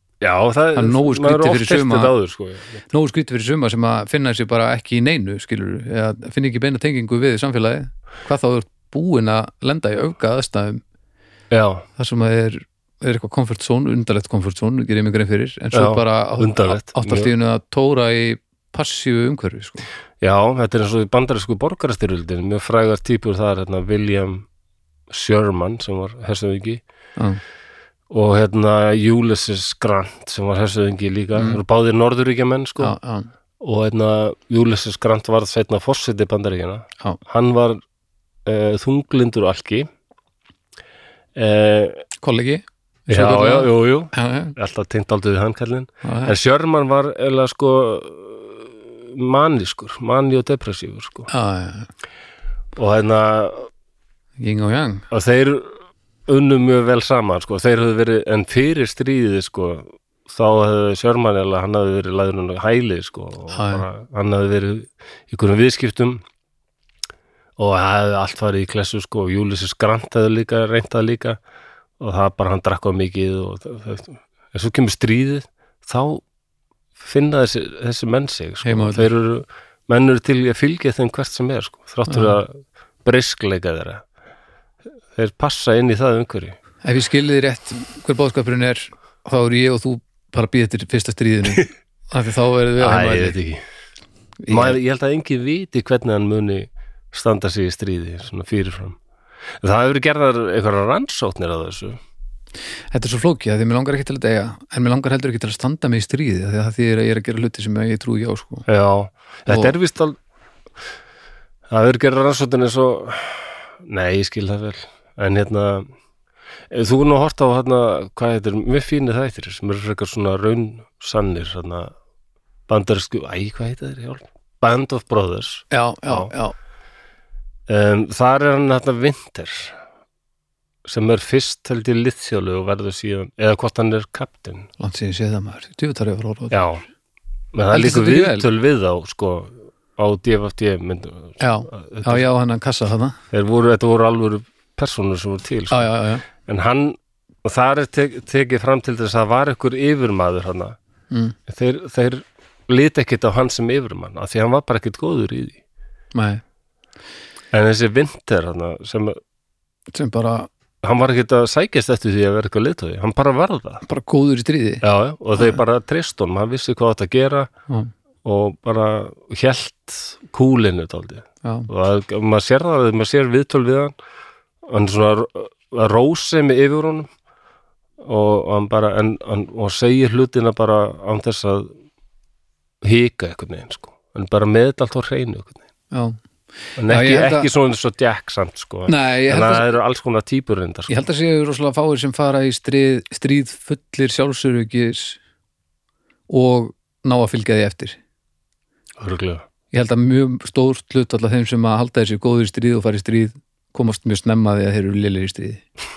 já, það Hann er nógu maður skrítið oft fyrir heyrt suma- þetta áður, sko. nógu skrítið fyrir suma sem að finna sér bara ekki í neinu skilur, eða finna ekki beina tengingu við samfélagi, hvað þá þú ert búin að lenda í auka aðstæðum já, þar sem að er, er eitthvað comfort zone, undarlegt comfort zone, gerir mig grein fyrir en svo Já, bara undarlegt, áttastíðinu að tóra í passífu umhverfi sko. já, þetta er eins og í bandarísku borgarastyrjöldin mjög frægar típur þar hérna, William Sherman sem var hersuðingi Já. og hérna Ulysses Grant sem var hersuðingi líka Mm. mm. eru báðir norðuríkjamenn sko já, já, og hérna Ulysses Grant varð setna fórseti bandaríkjana Já. hann var uh, þunglindur alki uh, kollegi já, já, jú, jú já, já, alltaf tengt aldrei við hann kallinn já, já, en Sjörman var eða sko eh, manískur, mani og depressífur sko. já, já. og hérna Ying og Yang og þeir unnu mjög vel saman sko. þeir höfðu verið, en fyrir stríðið sko, þá hefði Sjörman eða hann hefði verið læðurinn á hæli sko, og Já, já. bara, hann hefði verið í einhverjum viðskiptum og það hefði allt farið í klessu sko, og Júlisins Grant hefði líka reyndað líka og það bara hann drakk á mikið og það, það, en svo kemur stríðið þá finna þessi, þessi menn sig sko. Heimavöllur. þeir eru, menn eru til í að fylgja þeim hvert sem er sko, þráttur Já. að breyskleika þeirra þeir passa inn í það umhverju Ef ég skilði þið rétt hver bóðskapurinn er þá eru ég og þú bara býðið til fyrsta stríðinu af því þá verðum við Æ, að ég heima veit ekki Maður, ég held að enginn viti hvernig hann muni standa sig í stríði svona fyrirfram það hefur gerðar einhverja rannsóknir á þessu Þetta er svo flókið af því að mér langar ekki til að deyja en mér langar heldur ekki til að standa mig í stríði af því að því er að ég er að gera hluti sem ég trúi ekki á sko. Já, þetta Og- er vist al... Það er gerður rannsóttin eins og Nei, ég skil það vel En hérna ef Þú er nú að horta á hérna Hvað þetta er mjög fínir þættir sem eru frekar svona raun sannir hérna, Bandarsku, æ, hvað heita þeir? Hjálp? Band of Brothers Já, já, Já. já, um, Þar er hann hérna Vinter sem er fyrst held í liðþjólu og verður síðan, eða hvort hann er kaptinn langt síðan séð það maður Djúvitar hefur orðað Já, menn það er Eldist líka þetta ekki vel? viðtöl við þá sko, á DFFD myndu, Já, já, já, hann kassa þarna þeir voru, þetta voru alvöru personur sem voru til, Já, sko. já, já, já, en hann og það er tek, tekið fram til þess að það var ykkur yfirmaður hann mm, þeir, þeir lít ekkit á hann sem yfirmann af því hann var bara ekkit góður í því nei, en þessi vinter hann sem, sem bara, hann var ekkit að sækjast eftir því að vera eitthvað litói, hann bara varð það bara góður í stríði já, já, og þeir bara treyst honum, hann vissi hvað þetta að gera Já, og bara hélt kúlinu dálítið já, og það- maður sér það að maður sér viðtöl við hann hann svona að rósi með yfir honum og hann bara en, hann, og segir hlutina bara án þess að hika einhvern veginn sko en bara með þetta allt á hreinu einhvern veginn já en Já, ekki, ég held að- ekki svona eins og Jack samt sko Nei, ég en held að það eru alls konar típur reyndar sko. Ég held að séu rosalega fáir sem fara í stríð, stríð fullir sjálfsörugis og ná að fylgja því eftir. sko, Örugglega. Ég held að mjög stórt hlut alltaf þeim sem að halda þessi góður í stríð og fara í stríð komast mjög snemma því að þeir eru lilir í stríði.